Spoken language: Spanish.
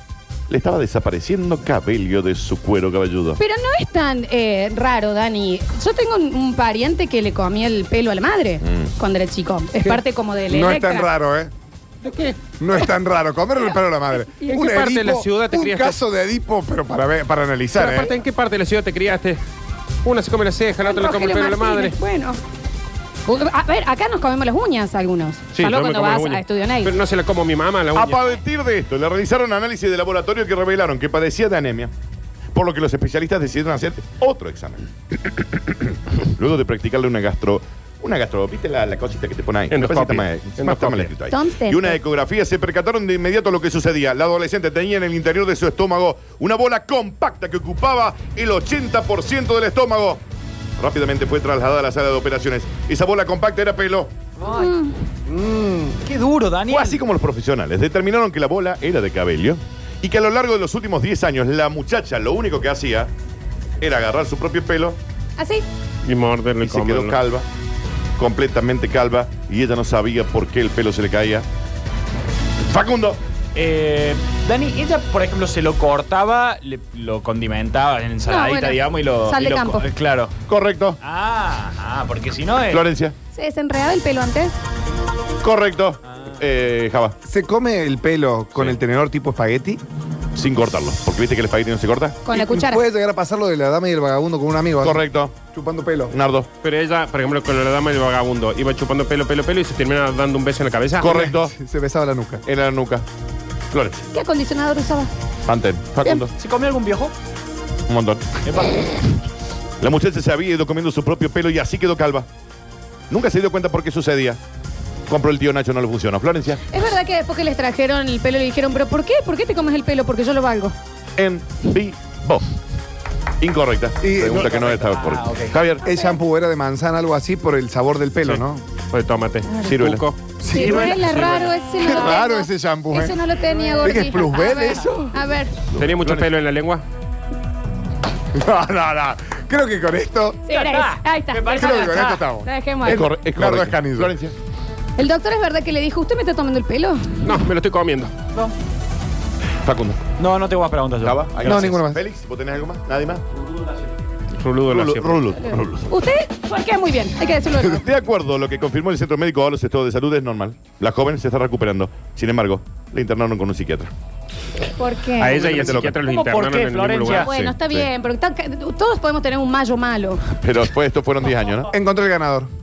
le estaba desapareciendo cabello de su cuero cabelludo. Pero no es tan eh, raro, Dani. Yo tengo un, un pariente que le comía el pelo a la madre Mm. cuando era chico. Es parte como del No es Electra. tan raro, ¿eh? ¿De qué? No es tan raro. Comerle el pelo a la madre. ¿Y en qué parte de la ciudad te un criaste? caso de Edipo, pero para, ver- para analizar, Pero aparte, ¿eh? ¿en qué parte de la ciudad te criaste? Una se come la ceja, la otra le come el pelo a la madre. Rogelio Martínez, Bueno. A ver, acá nos comemos las uñas algunos. Salvo yo me cuando como las vas uñas. a Estudio Night. Pero no se la como mi mamá la uña. A partir de esto, le realizaron análisis de laboratorio que revelaron que padecía de anemia, por lo que los especialistas decidieron hacer otro examen. Luego de practicarle una gastro... Una gastro... ¿Viste la, la cosita que te pone ahí? La cosita Endoscopia. más- Endoscopia. más- está mal escrito ahí. Entonces, Y una ecografía se percataron de inmediato lo que sucedía. La adolescente tenía en el interior de su estómago una bola compacta que ocupaba el 80% del estómago. Rápidamente fue trasladada a la sala de operaciones. Esa bola compacta era pelo. Mm. Qué duro, Daniel. Fue así como los profesionales determinaron que la bola era de cabello y que a lo largo de los últimos 10 años la muchacha lo único que hacía era agarrar su propio pelo Así. Y morderle y se quedó calva, completamente calva, y ella no sabía por qué el pelo se le caía. Facundo, Eh, Dani, ella, por ejemplo, se lo cortaba, le- lo condimentaba en ensaladita, No, bueno, digamos, y lo. sal y de lo campo. co- eh, Claro. correcto. Ah, ah, porque si no es. Eh. Florencia, Se desenredaba el pelo antes. correcto. Eh, Java, ¿Se come el pelo con el tenedor tipo espagueti? sin cortarlo, porque viste que el espagueti no se corta. Con la Y cuchara. Puede llegar a pasar lo de la dama y el vagabundo con un amigo. así, Correcto. Chupando pelo. Nardo, Pero ella, por ejemplo, con la dama del vagabundo, iba chupando pelo, pelo, pelo y se termina dando un beso en la Ah, cabeza. correcto. Se besaba la nuca. En la nuca. Florencia, ¿Qué acondicionador usaba? Pantén, Bien, Facundo, ¿Se comió algún viejo? un montón. Epa. La muchacha se había ido comiendo su propio pelo y así quedó calva. Nunca se dio cuenta por qué sucedía. Compró el tío Nacho, no le funcionó. Florencia, Es verdad que después que les trajeron el pelo le dijeron, pero ¿por qué? ¿Por qué te comes el pelo? Porque yo lo valgo. en vivo. Incorrecta. Y- Pregunta no, Eh, que no estaba correcta. Ah, ok. Javier, El shampoo era de manzana, algo así, por el sabor del pelo, Sí. ¿no? Ah, Pues tómate. eh, Ciruela. Cuco. Sí, Ciruela, raro ese. no Qué lo raro tengo. ese shampoo, Ese eh. no lo tenía, ¿Ves Gordi. que es plus A B de ver, eso? A ver. ¿Tenía mucho Florencia. pelo en la lengua? No, no, no. Creo que con esto. Sí, era está. ese. Ahí está. Me parece Creo que Dejémoslo. con esto estamos. La dejemos es, ahí. corre- es Nardo correcta. Escanillo. Florencia, El doctor es verdad que le dijo, ¿usted me está tomando el pelo? No, me lo estoy comiendo. Facundo. No, no te voy a preguntar yo. Java, No, ninguna más. Félix, ¿vos tenés algo más? ¿Nadie más? Ruludo la Rulo, siempre. rulo, rulo. Usted, porque muy bien, hay que decirlo. de nuevo. De acuerdo, lo que confirmó el Centro Médico de los Estados de Salud es normal. La joven se está recuperando. Sin embargo, la internaron con un psiquiatra. ¿Por qué? A ella y al ¿Cómo psiquiatra los por qué, internaron en el mismo Florencia? lugar. Bueno, sí, está sí. bien, pero tan ca- todos podemos tener un mayo malo. Pero después estos fueron 10 años, ¿no? Encontré el ganador.